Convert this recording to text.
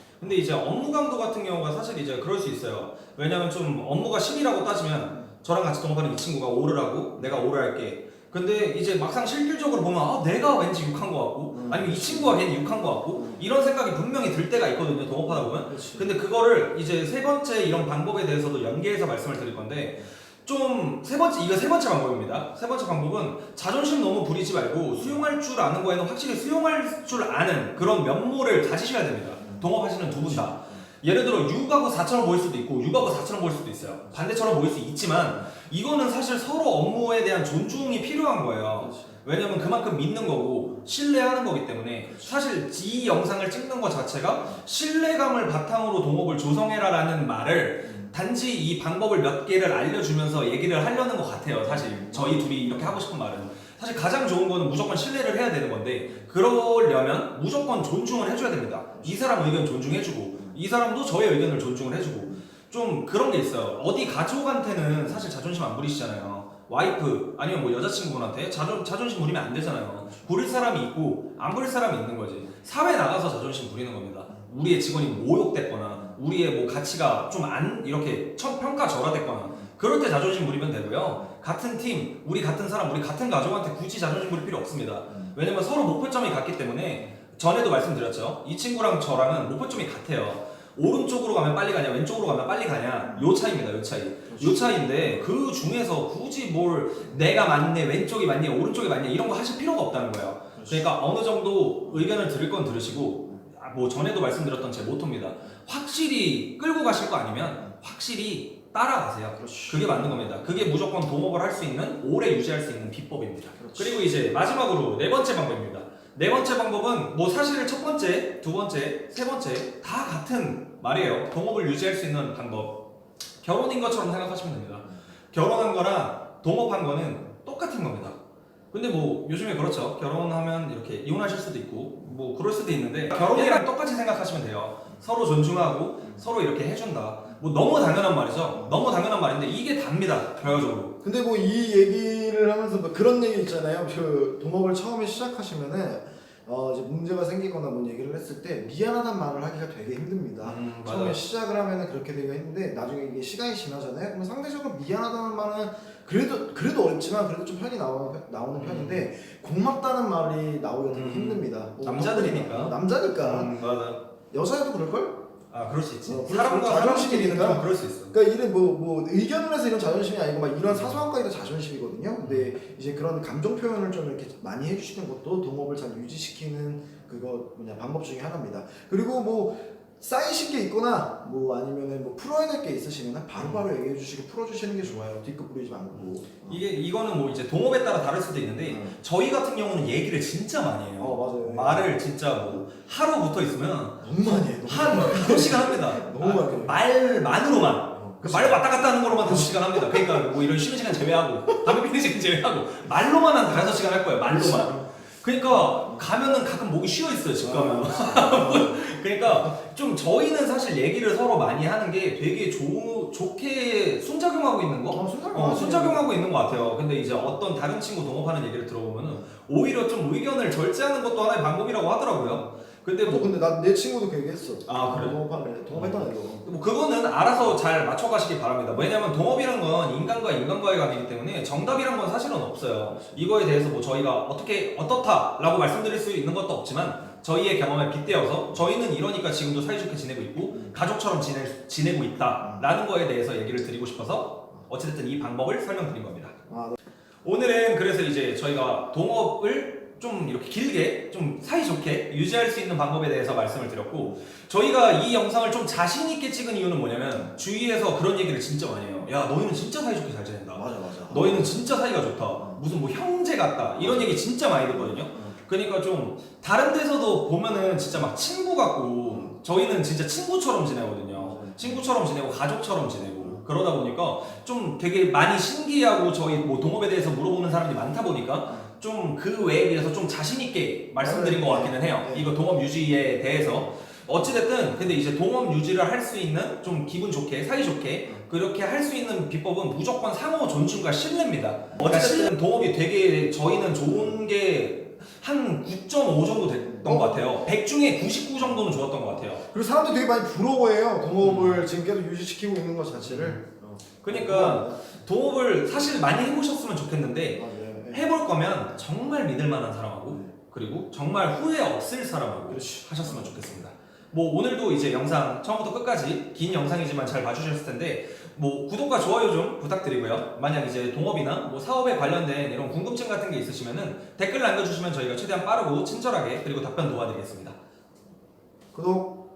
근데 이제 업무 강도 같은 경우가 사실 이제 그럴 수 있어요. 왜냐면 좀 업무가 10이라고 따지면 저랑 같이 동업하는 이 친구가 5를 하고 내가 5를 할게. 근데 이제 막상 실질적으로 보면 아 내가 왠지 6한 것 같고 음. 아니면 이 친구가 괜히 6한 것 같고 음. 이런 생각이 분명히 들 때가 있거든요 동업하다 보면 그렇지. 근데 그거를 이제 세 번째 이런 방법에 대해서도 연계해서 말씀을 드릴 건데 좀 세 번째 이거 세 번째 방법입니다. 세 번째 방법은 자존심 너무 부리지 말고 수용할 줄 아는 거에는 확실히 수용할 줄 아는 그런 면모를 가지셔야 됩니다. 동업하시는 두 분 다. 예를 들어 6하고 4처럼 보일 수도 있고 6하고 4처럼 보일 수도 있어요. 반대처럼 보일 수 있지만 이거는 사실 서로 업무에 대한 존중이 필요한 거예요. 왜냐면 그만큼 믿는 거고 신뢰하는 거기 때문에 사실 이 영상을 찍는 것 자체가 신뢰감을 바탕으로 동업을 조성해라라는 말을 음. 단지 이 방법을 몇 개를 알려주면서 얘기를 하려는 것 같아요. 사실 저희 둘이 이렇게 하고 싶은 말은 사실 가장 좋은 거는 무조건 신뢰를 해야 되는 건데 그러려면 무조건 존중을 해줘야 됩니다. 이 사람 의견 존중해주고 이 사람도 저의 의견을 존중을 해주고 좀 그런 게 있어요. 어디 가족한테는 사실 자존심 안 부리시잖아요. 와이프 아니면 뭐 여자친구분한테 자존, 자존심 부리면 안 되잖아요. 부릴 사람이 있고 안 부릴 사람이 있는 거지. 사회 나가서 자존심 부리는 겁니다. 우리의 직원이 모욕됐거나 우리의 뭐 가치가 좀 안 이렇게 천- 평가절하됐거나 그럴 때 자존심 부리면 되고요. 같은 팀, 우리 같은 사람, 우리 같은 가족한테 굳이 자존심 부릴 필요 없습니다. 왜냐면 서로 목표점이 같기 때문에 전에도 말씀드렸죠. 이 친구랑 저랑은 목표점이 같아요. 오른쪽으로 가면 빨리 가냐, 왼쪽으로 가면 빨리 가냐, 요 차이입니다. 요 차이. 요 차이인데 그 중에서 굳이 뭘 내가 맞네, 왼쪽이 맞네, 오른쪽이 맞네 이런 거 하실 필요가 없다는 거예요. 그러니까 어느 정도 의견을 들을 건 들으시고 아, 뭐 전에도 말씀드렸던 제 모토입니다. 확실히 끌고 가실 거 아니면 확실히 따라가세요. 그렇지. 그게 맞는 겁니다. 그게 무조건 동업을 할 수 있는 오래 유지할 수 있는 비법입니다. 그렇지. 그리고 이제 마지막으로 네 번째 방법입니다. 네 번째 방법은 뭐 사실 첫 번째, 두 번째, 세 번째 다 같은 말이에요. 동업을 유지할 수 있는 방법. 결혼인 것처럼 생각하시면 됩니다. 결혼한 거랑 동업한 거는 똑같은 겁니다. 근데 뭐 요즘에 그렇죠. 결혼하면 이렇게 이혼하실 수도 있고 뭐 그럴 수도 있는데 결혼이랑 똑같이 생각하시면 돼요. 서로 존중하고 서로 이렇게 해준다. 뭐 너무 당연한 말이죠. 너무 당연한 말인데 이게 답니다. 결과적으로. 근데 뭐 이 얘기를 하면서 뭐 그런 얘기 있잖아요. 그 동업을 처음에 시작하시면은 어 이제 문제가 생기거나 뭔 얘기를 했을 때 미안하단 말을 하기가 되게 힘듭니다. 음, 처음에 시작을 하면은 그렇게 되기가 힘든데 나중에 이게 시간이 지나잖아요. 그러면 상대적으로 미안하다는 말은 그래도 그래도 어렵지만 그래도 좀 편히 나오는 편- 나오는 편인데 고맙다는 말이 나오기가 되게 음. 힘듭니다. 뭐 남자들이니까. 어, 남자니까 음, 맞아. 여자애도 그럴 걸? 아 그럴 수 있지. 어, 그럴 수- 사람과 사람끼리는 자존심이니까. 좀 그럴 수 있어. 그러니까 이래 뭐뭐 의견을 해서 이런 자존심이 아니고 막 이런 사소한 거에도 자존심이거든요. 근데 이제 그런 감정 표현을 좀 이렇게 많이 해주시는 것도 동업을 잘 유지시키는 그거 뭐냐 방법 중에 하나입니다. 그리고 뭐 쌓이신 게 있거나 뭐 아니면은 뭐 풀어야 될 게 있으시면 바로바로 얘기해 주시고 풀어주시는 게 좋아요. 뒤끝 부리지 말고. 이게 이거는 뭐 이제 동업에 따라 다를 수도 있는데 음. 저희 같은 경우는 얘기를 진짜 많이 해요. 어 맞아요. 말을 진짜 뭐 하루 붙어 있으면 너무 많이 해. 너무 한 많이 해. 다섯 시간 합니다. 너무 많이. 말만으로만 어, 그 말 왔다 갔다 하는 거로만 다섯 시간 합니다. 그러니까 뭐 이런 쉬는 시간 제외하고 담배 피는 시간 제외하고 말로만 한 다섯 시간 할 거예요. 말로만. 그러니까 가면은 가끔 목이 쉬어 있어요. 집 가면. 그러니까 좀 저희는 사실 얘기를 서로 많이 하는 게 되게 조, 좋게 순작용하고 있는 거. 어, 순작용 어. 순작용하고 있는 것 같아요. 근데 이제 어떤 다른 친구 동업하는 얘기를 들어보면은 오히려 좀 의견을 절제하는 것도 하나의 방법이라고 하더라고요. 근데 뭐 뭐, 근데 나내 친구도 그 얘기했어. 아, 그래? 동업하는 애, 동업했던 애도. 뭐 그거는 알아서 잘 맞춰 가시기 바랍니다. 왜냐면 동업이란 건 인간과 인간과의 관계이기 때문에 정답이란 건 사실은 없어요. 이거에 대해서 뭐 저희가 어떻게 어떻다라고 말씀드릴 수 있는 것도 없지만 저희의 경험에 빗대어서 저희는 이러니까 지금도 사이좋게 지내고 있고 가족처럼 지내, 지내고 있다라는 거에 대해서 얘기를 드리고 싶어서 어찌됐든 이 방법을 설명드린 겁니다. 아, 오늘은 그래서 이제 저희가 동업을 좀 이렇게 길게 좀 사이좋게 유지할 수 있는 방법에 대해서 말씀을 드렸고 저희가 이 영상을 좀 자신 있게 찍은 이유는 뭐냐면 주위에서 그런 얘기를 진짜 많이 해요. 야 너희는 진짜 사이좋게 잘 지낸다. 맞아 맞아. 너희는 진짜 사이가 좋다. 무슨 뭐 형제 같다. 이런 얘기 진짜 많이 듣거든요. 어. 그러니까 좀 다른 데서도 보면은 진짜 막 친구 같고 저희는 진짜 친구처럼 지내거든요. 친구처럼 지내고 가족처럼 지내고 그러다 보니까 좀 되게 많이 신기하고 저희 뭐 동업에 대해서 물어보는 사람이 많다 보니까 좀 그 외에 비해서 좀 자신 있게 말씀드린 것 같기는 해요. 네. 이거 동업 유지에 대해서 어찌됐든 근데 이제 동업 유지를 할 수 있는 좀 기분 좋게 사이 좋게 그렇게 할 수 있는 비법은 무조건 상호 존중과 신뢰입니다. 어쨌든 동업이 되게 저희는 좋은 게 한 9.5 정도 됐던 어? 것 같아요. 100 중에 99 정도는 좋았던 것 같아요. 그리고 사람들이 되게 많이 부러워해요. 동업을 지금 계속 유지시키고 있는 것 자체를. 어. 그러니까 동업을 사실 많이 해보셨으면 좋겠는데 맞아요. 네. 해볼 거면 정말 믿을 만한 사람하고 그리고 정말 후회 없을 사람하고 그렇지. 하셨으면 좋겠습니다. 뭐 오늘도 이제 영상 처음부터 끝까지 긴 영상이지만 잘 봐주셨을 텐데 뭐 구독과 좋아요 좀 부탁드리고요. 만약 이제 동업이나 뭐 사업에 관련된 이런 궁금증 같은 게 있으시면은 댓글 남겨주시면 저희가 최대한 빠르고 친절하게 그리고 답변 도와드리겠습니다. 구독.